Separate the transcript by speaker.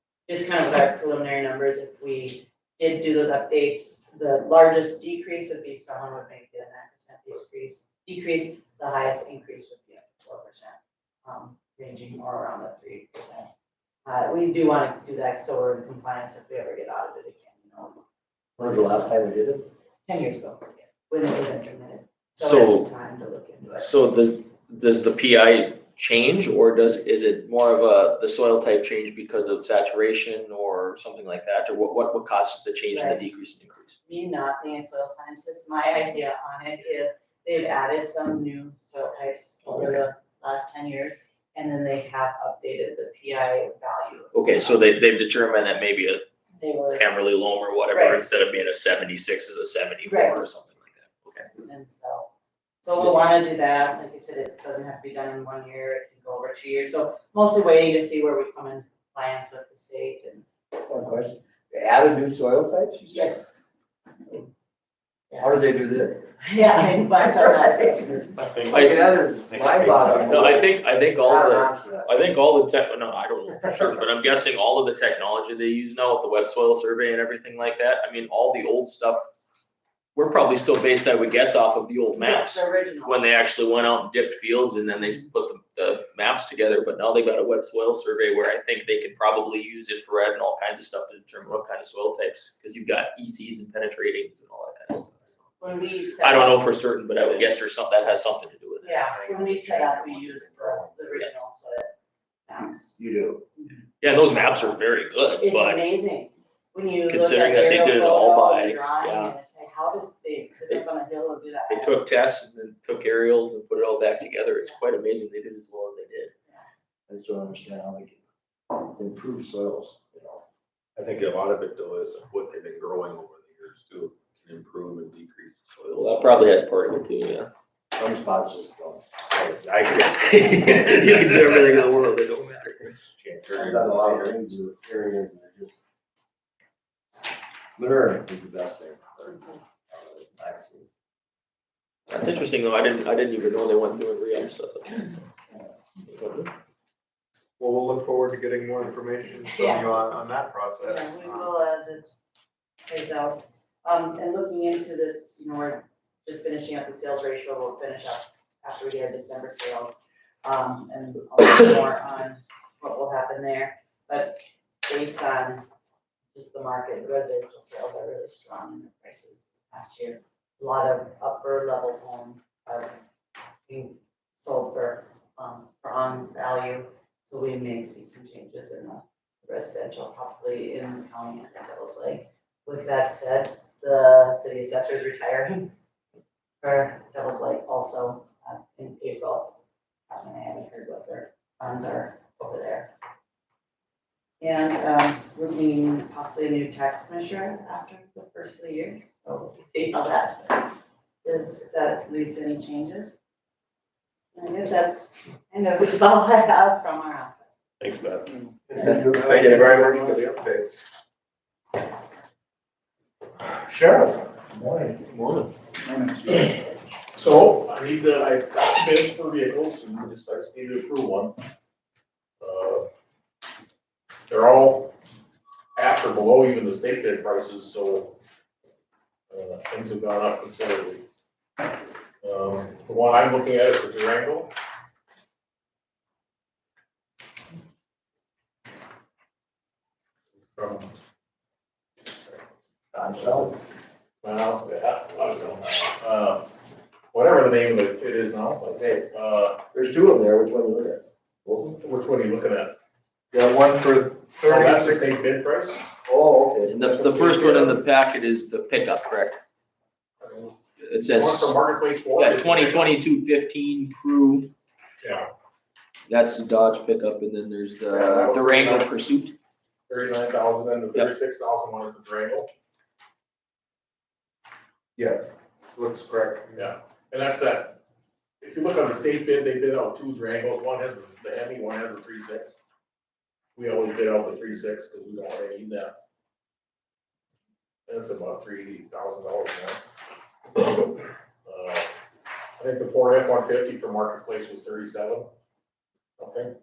Speaker 1: just kind of with our preliminary numbers, if we did do those updates, the largest decrease would be someone would make the nine percent decrease, decrease, the highest increase would be up to four percent, um, ranging more around the three percent. Uh, we do want to do that, so we're in compliance if we ever get audited again, you know,
Speaker 2: When was the last time we did it?
Speaker 1: ten years ago, when it was implemented.
Speaker 3: So-
Speaker 1: So it's time to look into it.
Speaker 3: So does, does the PI change or does, is it more of a, the soil type change because of saturation or something like that? Or what, what, what causes the change and the
Speaker 1: Right.
Speaker 3: decrease and increase?
Speaker 1: me not being a soil scientist, my idea on it is they've added some new soil types over the last ten years. And then they have updated the PI value.
Speaker 3: Okay, so they, they've determined that maybe a
Speaker 1: They were,
Speaker 3: Hammerly loam or
Speaker 1: Right.
Speaker 3: whatever, instead of being a seventy-six is a
Speaker 1: Right.
Speaker 3: seventy-four or something like that. Okay.
Speaker 1: and so, so we'll wanna do that, like I said, it doesn't have to be done in one year, it can go over two years, so mostly waiting to see where we come in compliance with the state and.
Speaker 2: One question. They added new soil types? you said?
Speaker 1: Yes.
Speaker 2: How did they do this?
Speaker 1: Yeah, I, but I found that.
Speaker 4: I think,
Speaker 2: Like, that is mind boggling.
Speaker 3: No, I think, I think all the,
Speaker 1: Uh-huh.
Speaker 2: the.
Speaker 3: I think all the tech, no, I don't know for sure, but I'm guessing all of the technology they use now with the web soil survey and everything like that, I mean, all the old stuff. We're probably still based, I would guess, off of the old maps,
Speaker 1: It's Original.
Speaker 3: when they actually went out and dipped fields and then they put the, the maps together, but now they've got a web soil survey where I think they could probably use infrared and all kinds of stuff to determine what kind of soil types, cause you've got ECs and penetratings and all that kind of stuff.
Speaker 1: When we set
Speaker 3: I
Speaker 1: up-
Speaker 3: don't know for certain, but I would guess there's something, that has something to do with it.
Speaker 1: Yeah, when we set up, we used the, the original soil maps.
Speaker 2: You do.
Speaker 3: Yeah, those maps are very good,
Speaker 1: It's
Speaker 3: but.
Speaker 1: amazing, when you look at
Speaker 3: Considering that they
Speaker 1: aerial
Speaker 3: did it all
Speaker 1: photo
Speaker 3: by-
Speaker 1: and drawing,
Speaker 3: yeah.
Speaker 1: and it's like, how did they sit up on a hill and do that?
Speaker 3: They took tests and then took aerials and put it all back together. It's quite amazing they did as well as they did.
Speaker 2: I just don't understand how they can improve soils, you know?
Speaker 4: I think a lot of it though is what they've been growing over the years too, can improve and decrease
Speaker 3: Well,
Speaker 4: soil.
Speaker 3: that probably has part of it too, yeah.
Speaker 2: Some spots just don't.
Speaker 4: I
Speaker 3: You can do everything in the world, it don't matter.
Speaker 4: can't
Speaker 2: I've
Speaker 4: turn
Speaker 2: done a lot of
Speaker 4: it.
Speaker 2: things with areas that are just. Learn is the best thing. or, uh, I've seen.
Speaker 3: That's interesting though. I didn't, I didn't even know they went through and re-up stuff.
Speaker 5: Well, we'll look forward to getting more information from
Speaker 1: Yeah.
Speaker 5: you on, on that
Speaker 1: Yeah,
Speaker 5: process.
Speaker 1: we will as it plays out. Um, and looking into this, you know, we're just finishing up the sales ratio, we'll finish up after we get our December sales. Um, and I'll look more on what will happen there, but based on just the market, the residential sales are really strong in the prices this past year. A lot of upper level homes are being sold for, um, strong value, so we may see some changes in the residential property in the county, I think it was like. With that said, the city assessor is retiring. Or that was like also uh, in April. Um, and I haven't heard what their funds are over there. And um, we're meeting possibly a new tax measure after the first of the year, so we'll see how that is, if that at least any changes. And I guess that's kind of all I have from our office.
Speaker 4: Thanks, Beth.
Speaker 5: Um, Thank you
Speaker 3: Thank you very
Speaker 5: For the updates. Sheriff,
Speaker 6: Morning.
Speaker 3: Morning.
Speaker 6: So I need to, I got the bids for vehicles and just, I just need to approve one. Uh, They're all at or below even the state bid prices, so uh, things have gone up considerably. Um, The one I'm looking at is the Durango. From,
Speaker 2: I'm sorry.
Speaker 6: well, yeah, I don't know, uh, whatever the name of it it is now, but hey, uh,
Speaker 2: There's two of them there, which one you look at? Both of them?
Speaker 6: Which one are you looking at?
Speaker 5: got one for
Speaker 6: Oh, that's the
Speaker 5: thirty-six,
Speaker 6: state bid price?
Speaker 2: Oh, okay.
Speaker 3: And the, the first one in the packet is the pickup, correct? It
Speaker 6: The
Speaker 3: says,
Speaker 6: One for Marketplace Ford?
Speaker 3: yeah, twenty twenty-two fifteen crew,
Speaker 6: Yeah,
Speaker 3: that's the Dodge pickup, and then there's
Speaker 6: Yeah, that
Speaker 3: the
Speaker 6: was-
Speaker 3: Durango Pursuit.
Speaker 6: thirty-nine thousand, and the
Speaker 3: Yep.
Speaker 6: thirty-six thousand one is the Durango,
Speaker 5: looks correct.
Speaker 6: yeah, and that's that. If you look on the state bid, they bid out two Durangos, one has the heavy, one has the three-six. We always bid out the three-six, because we don't really need that. That's about three thousand dollars now. Uh, I think the Ford F one fifty for Marketplace was thirty-seven. Okay,